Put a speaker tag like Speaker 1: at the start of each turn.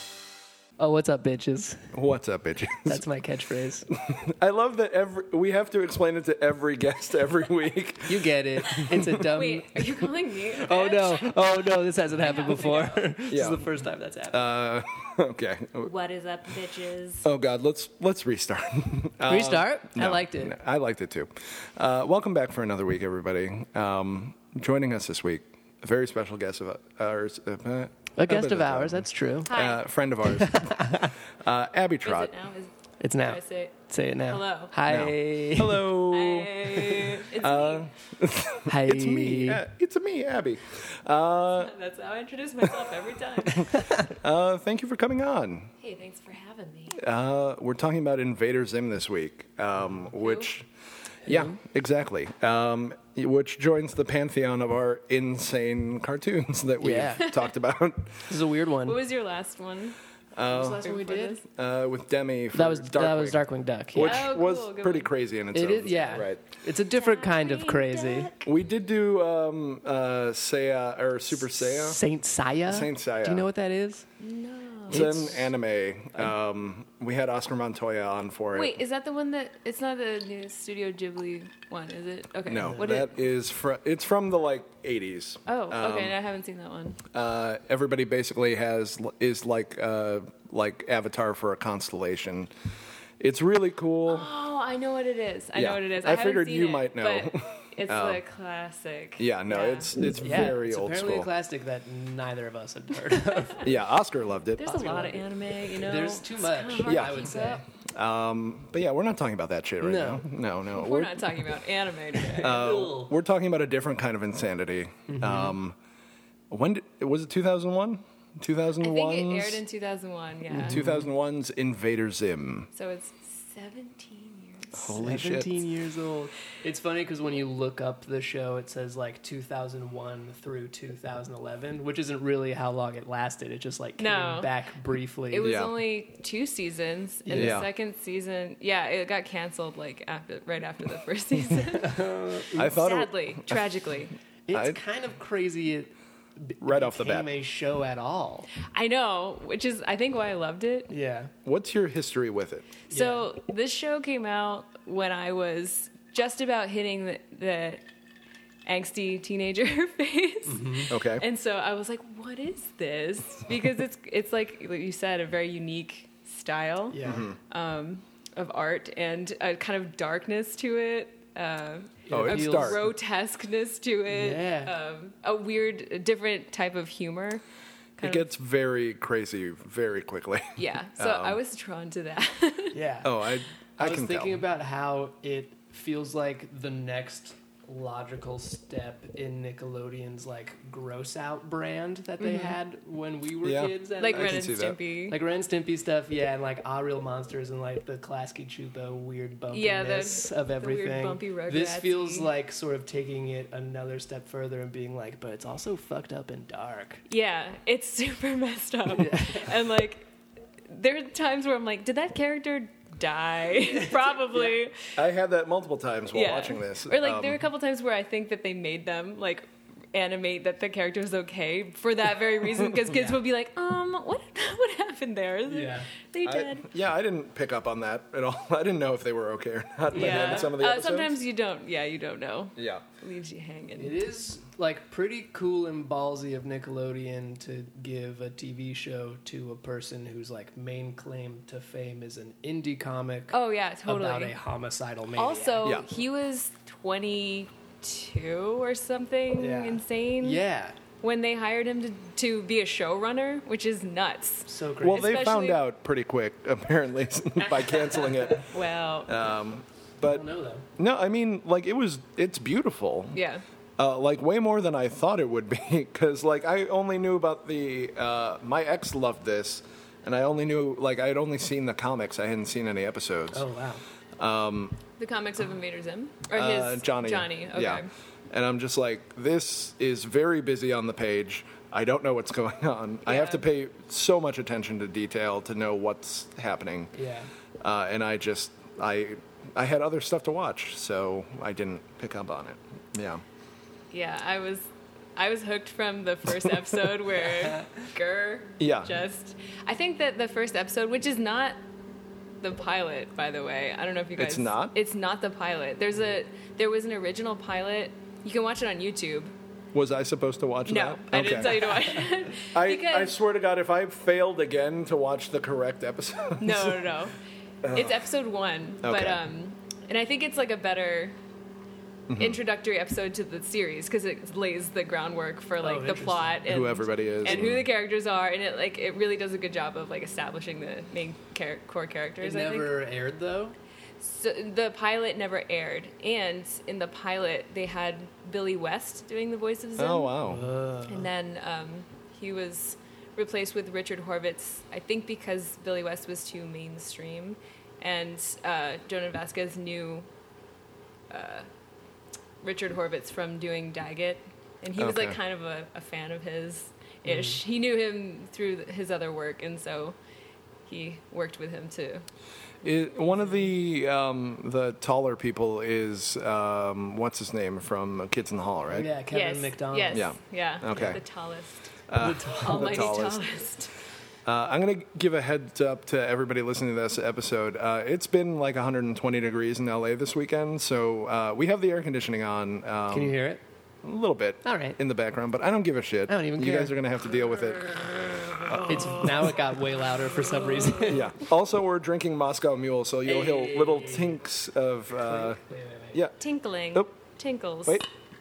Speaker 1: Oh, what's up, bitches?
Speaker 2: What's up, bitches?
Speaker 1: That's my catchphrase.
Speaker 2: I love that every we have to explain it to every guest every week.
Speaker 1: You get it. It's a dumb.
Speaker 3: Wait, are you calling me? a
Speaker 1: Oh
Speaker 3: bitch?
Speaker 1: no! Oh no! This hasn't happened before. this
Speaker 2: Yeah.
Speaker 1: is the first time that's happened.
Speaker 2: Uh, okay.
Speaker 3: What is up, bitches?
Speaker 2: Oh God, let's let's restart. Um,
Speaker 1: Restart. I
Speaker 2: No,
Speaker 1: liked it.
Speaker 2: no, I liked it too. Uh, welcome back for another week, everybody. Um, joining us this week, a very special guest of ours, uh, uh,
Speaker 1: A guest
Speaker 2: bit
Speaker 1: of ours.
Speaker 2: a-
Speaker 1: That's true.
Speaker 3: Hi.
Speaker 2: uh, friend of ours, uh, Abby
Speaker 3: is
Speaker 2: Trot.
Speaker 3: it now? Is,
Speaker 1: It's now.
Speaker 3: I say,
Speaker 1: Say it now.
Speaker 3: Hello.
Speaker 1: Hi.
Speaker 2: Hello.
Speaker 3: hey, it's
Speaker 2: Uh,
Speaker 3: me.
Speaker 1: Hi.
Speaker 2: It's me. Uh, it's me, Abby. Uh,
Speaker 3: That's how I introduce myself every time.
Speaker 2: uh, thank you for coming on.
Speaker 3: hey, thanks for having me.
Speaker 2: Uh, we're talking about Invader Zim this week, um, which, yeah, exactly, um, which joins the pantheon of our insane cartoons that we've
Speaker 1: Yeah.
Speaker 2: talked about
Speaker 1: This is a weird one.
Speaker 3: What was your last one?
Speaker 2: Oh.
Speaker 1: last one we
Speaker 3: Before
Speaker 1: did?
Speaker 3: this?
Speaker 2: uh, with Demi. For
Speaker 1: That was
Speaker 2: Darkwing,
Speaker 1: that was Darkwing Duck. Yeah.
Speaker 2: which
Speaker 3: Oh, cool,
Speaker 2: was
Speaker 3: good
Speaker 2: pretty
Speaker 3: one.
Speaker 2: crazy in its
Speaker 1: It
Speaker 2: own.
Speaker 1: is. Yeah.
Speaker 2: right.
Speaker 1: It's a different kind of crazy.
Speaker 2: We did do um, uh, Seiya or Super Seiya.
Speaker 1: Saint Saya.
Speaker 2: uh, Saint Seiya.
Speaker 1: Do you know what that is?
Speaker 2: It's, an anime. Um, we had Oscar Montoya on for it.
Speaker 3: Wait, is that the one that? It's not the new Studio Ghibli one, is it? Okay.
Speaker 2: No,
Speaker 3: What is?
Speaker 2: that is fr- it's from the like Um, 80s.
Speaker 3: oh, okay. I haven't seen that one.
Speaker 2: uh, everybody basically has is like uh, like Avatar for a constellation. It's really cool.
Speaker 3: Oh, I know what it is. I
Speaker 2: yeah.
Speaker 3: know what it is.
Speaker 2: I
Speaker 3: I, haven't
Speaker 2: figured
Speaker 3: seen
Speaker 2: you
Speaker 3: it,
Speaker 2: might know. Oh.
Speaker 3: but It's the classic.
Speaker 2: Yeah, no, it's it's very
Speaker 1: it's
Speaker 2: old
Speaker 1: apparently
Speaker 2: school.
Speaker 1: a classic that neither of us had heard of.
Speaker 2: yeah, Oscar loved it.
Speaker 3: There's a lot of anime, you know.
Speaker 1: There's too
Speaker 3: It's
Speaker 1: much.
Speaker 3: kinda hard
Speaker 1: Yeah,
Speaker 3: to
Speaker 1: I would
Speaker 3: keep
Speaker 1: say.
Speaker 3: up.
Speaker 2: But yeah, we're not talking about that shit right
Speaker 1: No.
Speaker 2: now. No, no,
Speaker 3: We're not talking about anime today.
Speaker 1: Ugh.
Speaker 2: we're talking about a different kind of insanity.
Speaker 3: Mm-hmm.
Speaker 2: Um, when did, was it? Two thousand one. Two
Speaker 3: I
Speaker 2: thousand
Speaker 3: think it aired in
Speaker 2: one.
Speaker 3: 2001. Yeah.
Speaker 2: Two thousand one's Invader Zim.
Speaker 3: So it's 17 years.
Speaker 2: Holy shit!
Speaker 1: 17 years old. It's funny because when you look up the show, it says like 2001 through 2011, which isn't really how long it lasted. It just like came
Speaker 3: No.
Speaker 1: back briefly.
Speaker 3: It was
Speaker 2: Yeah.
Speaker 3: only two seasons, and
Speaker 2: Yeah.
Speaker 3: the second season, yeah, it got canceled like after, right after the first season.
Speaker 2: I thought it,
Speaker 3: Sadly, tragically,
Speaker 1: it's
Speaker 2: I-
Speaker 1: kind of crazy it
Speaker 2: right off the
Speaker 1: became
Speaker 2: bat.
Speaker 1: a show at all.
Speaker 3: I know, which is I think why I loved it.
Speaker 1: Yeah.
Speaker 2: What's your history with it?
Speaker 3: So this show came out when I was just about hitting the, the angsty teenager phase.
Speaker 2: Okay.
Speaker 3: And so I was like, "What is this?" Because it's it's like you said, a very unique style
Speaker 1: Yeah.
Speaker 2: Mm-hmm.
Speaker 3: of art and a kind of darkness to it, uh,
Speaker 2: Oh, it's
Speaker 1: appeals-
Speaker 2: dark.
Speaker 3: grotesqueness to it,
Speaker 1: Yeah.
Speaker 3: um, a weird, a different type of humor.
Speaker 2: It
Speaker 3: kind of-
Speaker 2: gets very crazy very quickly.
Speaker 3: yeah. So
Speaker 2: Um,
Speaker 3: I was drawn to that.
Speaker 1: Yeah.
Speaker 2: Oh, I I,
Speaker 1: I, was
Speaker 2: can
Speaker 1: thinking
Speaker 2: tell.
Speaker 1: about how it feels like the next logical step in Nickelodeon's like gross out brand that they had when we were
Speaker 2: Yeah.
Speaker 1: kids. And
Speaker 3: like
Speaker 2: I
Speaker 3: Ren
Speaker 2: can
Speaker 3: and
Speaker 2: see that.
Speaker 3: Stimpy.
Speaker 1: like Ren and Stimpy stuff, yeah, and like Ah Real Monsters and like the Klasky Chupo weird bumpiness
Speaker 3: Yeah, the-
Speaker 1: of
Speaker 3: the weird
Speaker 1: everything.
Speaker 3: bumpy
Speaker 1: this
Speaker 3: Rugrats-y.
Speaker 1: feels like sort of taking it another step further and being like, but it's also fucked up and dark.
Speaker 3: yeah, it's super messed up. And like, there are times where I'm like, "Did that character die?" Probably.
Speaker 2: I had that multiple times while watching this.
Speaker 3: Or like
Speaker 2: Um,
Speaker 3: there were a couple times where I think that they made them like animate that the character is okay for that very reason because kids
Speaker 1: Yeah.
Speaker 3: would be like, um, what what happened there?
Speaker 1: Yeah.
Speaker 3: They
Speaker 2: I,
Speaker 3: did.
Speaker 2: yeah, I didn't pick up on that at all. I didn't know if they were okay or not. But
Speaker 3: yeah.
Speaker 2: then some of the
Speaker 3: uh,
Speaker 2: episodes.
Speaker 3: sometimes you don't. Yeah, you don't know.
Speaker 2: yeah.
Speaker 3: Leaves you hanging.
Speaker 1: It is like pretty cool and ballsy of Nickelodeon to give a TV show to a person whose like main claim to fame is an indie comic
Speaker 3: Oh yeah,
Speaker 1: about
Speaker 3: totally.
Speaker 1: a homicidal maniac.
Speaker 3: Also,
Speaker 2: Yeah.
Speaker 3: he was twenty two or something
Speaker 1: Yeah.
Speaker 3: insane.
Speaker 1: yeah,
Speaker 3: When they hired him to, to be a showrunner, which is nuts.
Speaker 1: so crazy.
Speaker 2: Well, they found
Speaker 3: Especially-
Speaker 2: out pretty quick, apparently, by canceling it.
Speaker 3: Well,
Speaker 2: Uh,
Speaker 3: Oh,
Speaker 1: I
Speaker 2: But
Speaker 1: don't know though.
Speaker 2: no, I mean, like it was. It's beautiful.
Speaker 3: yeah.
Speaker 2: Uh, like way more than I thought it would be, because like I only knew about the. Uh, my ex loved this, and I only knew like I had only seen the comics. I hadn't seen any episodes.
Speaker 1: Oh wow.
Speaker 3: The comics of Invader Zim or his
Speaker 2: uh, Johnny.
Speaker 3: Johnny. Okay.
Speaker 2: Yeah. And I'm just like, this is very busy on the page. I don't know what's going on. I have to pay so much attention to detail to know what's happening.
Speaker 1: Yeah.
Speaker 2: Uh, and I just I I had other stuff to watch, so I didn't pick up on it. Yeah.
Speaker 3: Yeah, I was I was hooked from the first episode where Gurr
Speaker 2: Yeah.
Speaker 3: just I think that the first episode, which is not the pilot, by the way. I don't know if you guys
Speaker 2: It's not?
Speaker 3: It's not the pilot. There's a there was an original pilot. You can watch it on YouTube.
Speaker 2: Was I supposed to watch
Speaker 3: No,
Speaker 2: that?
Speaker 3: I didn't tell you to watch it.
Speaker 2: I,
Speaker 3: because-
Speaker 2: I swear to God, if I failed again to watch the correct episode,
Speaker 3: No, no, no. It's episode one, but
Speaker 2: Oh. Okay.
Speaker 3: um, and I think it's like a better
Speaker 2: Mm-hmm.
Speaker 3: introductory episode to the series because it lays the groundwork for like the
Speaker 1: Oh, interesting.
Speaker 3: plot and
Speaker 2: Who everybody is
Speaker 3: and who
Speaker 2: and-
Speaker 3: the characters are, and it like it really does a good job of like establishing the main char- core characters.
Speaker 1: It
Speaker 3: I think.
Speaker 1: never aired though.
Speaker 3: So the pilot never aired, and in the pilot they had Billy West doing the voice of Zim.
Speaker 2: oh wow,
Speaker 3: And then um, he was replaced with Richard Horvitz, I think because Billy West was too mainstream, and uh, Jonan Vasquez knew uh, Richard Horvitz from doing Daggett, and he was like
Speaker 2: Okay. Mm-hmm.
Speaker 3: kind of a, a fan of his ish. He knew him through th- his other work, and so he worked with him too.
Speaker 2: It- one of the um, the taller people is um, what's his name from Kids in the Hall, right?
Speaker 1: Yeah, Kevin
Speaker 3: yes,
Speaker 1: McDonald.
Speaker 3: Yes,
Speaker 2: Yeah.
Speaker 3: yeah, yeah.
Speaker 2: Okay. Uh,
Speaker 3: The tallest,
Speaker 1: The tall-
Speaker 3: almighty
Speaker 2: tallest.
Speaker 3: tallest.
Speaker 2: Uh, I'm going to give a heads up to everybody listening to this episode. Uh, it's been like 120 degrees in LA this weekend, so uh, we have the air conditioning on. Um,
Speaker 1: Can you hear it?
Speaker 2: A little bit.
Speaker 1: All right.
Speaker 2: In the background, but I don't give a shit.
Speaker 1: I don't even
Speaker 2: You
Speaker 1: care.
Speaker 2: guys are going to have to deal with it.
Speaker 1: It's now it got way louder for some reason.
Speaker 2: Yeah. Also, we're drinking Moscow Mule, so you'll hear little tinks of. Uh, yeah.
Speaker 3: Tinkling,
Speaker 2: Oop.
Speaker 3: tinkles.
Speaker 2: Wait.